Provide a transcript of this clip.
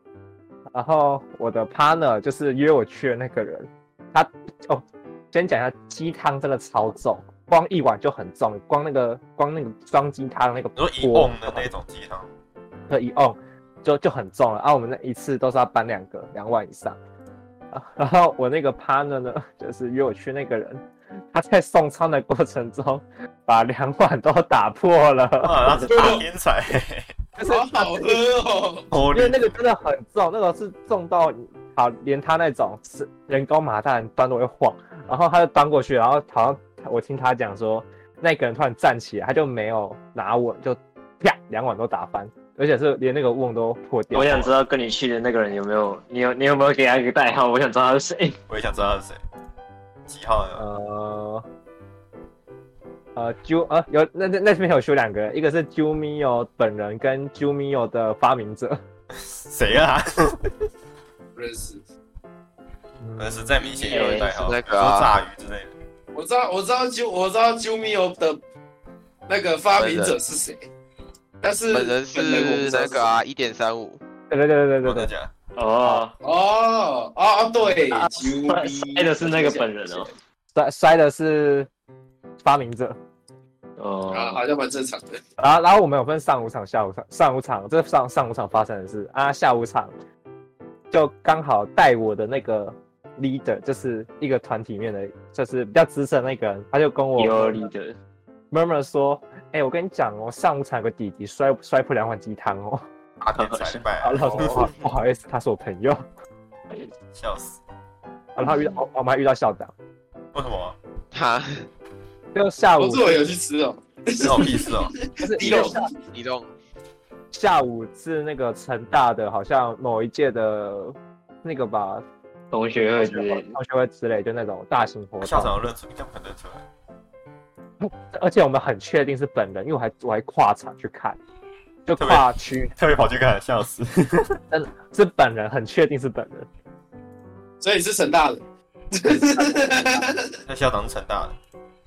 然后我的 partner 就是约我去的那个人，他哦，先讲一下鸡汤真的超重，光一碗就很重，光那个光那个装鸡汤的那个你说一锅瓮的那种鸡汤，和一瓮哦就就很重了啊！我们那一次都是要搬两个，两万以上。啊然后我那个 partner 呢，就是约我去那个人，他在送餐的过程中把两碗都打破啊了，啊哇，那是大天 才， 就是好他好喝哦，因因为那个真的很重，那个是重到好连他那种是人高马大的人端都会晃，然后他就端过去，然后好像我听他讲说，那个人突然站起来，他就没有拿稳，就啪两碗都打翻，而且是连那个瓮都破掉。我想知道跟你去的那个人有没有，你有你有没有给他一个代号？我想知道他是谁。我也想知道他是谁，几号呢？呃，呃，啾呃有那那那边有修两个人，一个是 Jumio 本人跟 Jumio 的发明者，谁啊？不认识。那是在明显有人代号，哎是那说个啊炸鱼之类的。我知道，我知道啾，我知道啾咪欧的那个发明者是谁，但是本人是那个啊，一点三五，对对对对对我对在，讲，哦，我不知道是谁哦哦哦，对，啾咪啊摔的是那个本人哦。摔摔的是发明者，啊，哦，好像蛮正常的。然后然后我们有分上午场、下午场，上午场这上上午场发生的事啊，下午场就刚好带我的那个 leader，就是一个团体里面的，就是比较资深的那个人，他就跟我有理的， murmur 说：“哎、我跟你讲哦，上午场有个弟弟摔摔破两碗鸡汤哦。大天才拜 然后啊，老师说哦不好意思，他是我朋 友。笑死！然后他遇到哦我们还遇到校长，为什么？他就下午我这我有去吃哦，这种屁事哦！就是地就肉下移动下午是那个成大的，好像某一届的那个吧，同学会之类的。同学会之类，就那种大型活校长动。有认出，你根本认出来。而且我们很确定是本人，因为我还我还跨场去看，就特别跨区特别跑去看，笑死！ 是本人，很确定是本人。所以是成大的。那校长是成大的，嗯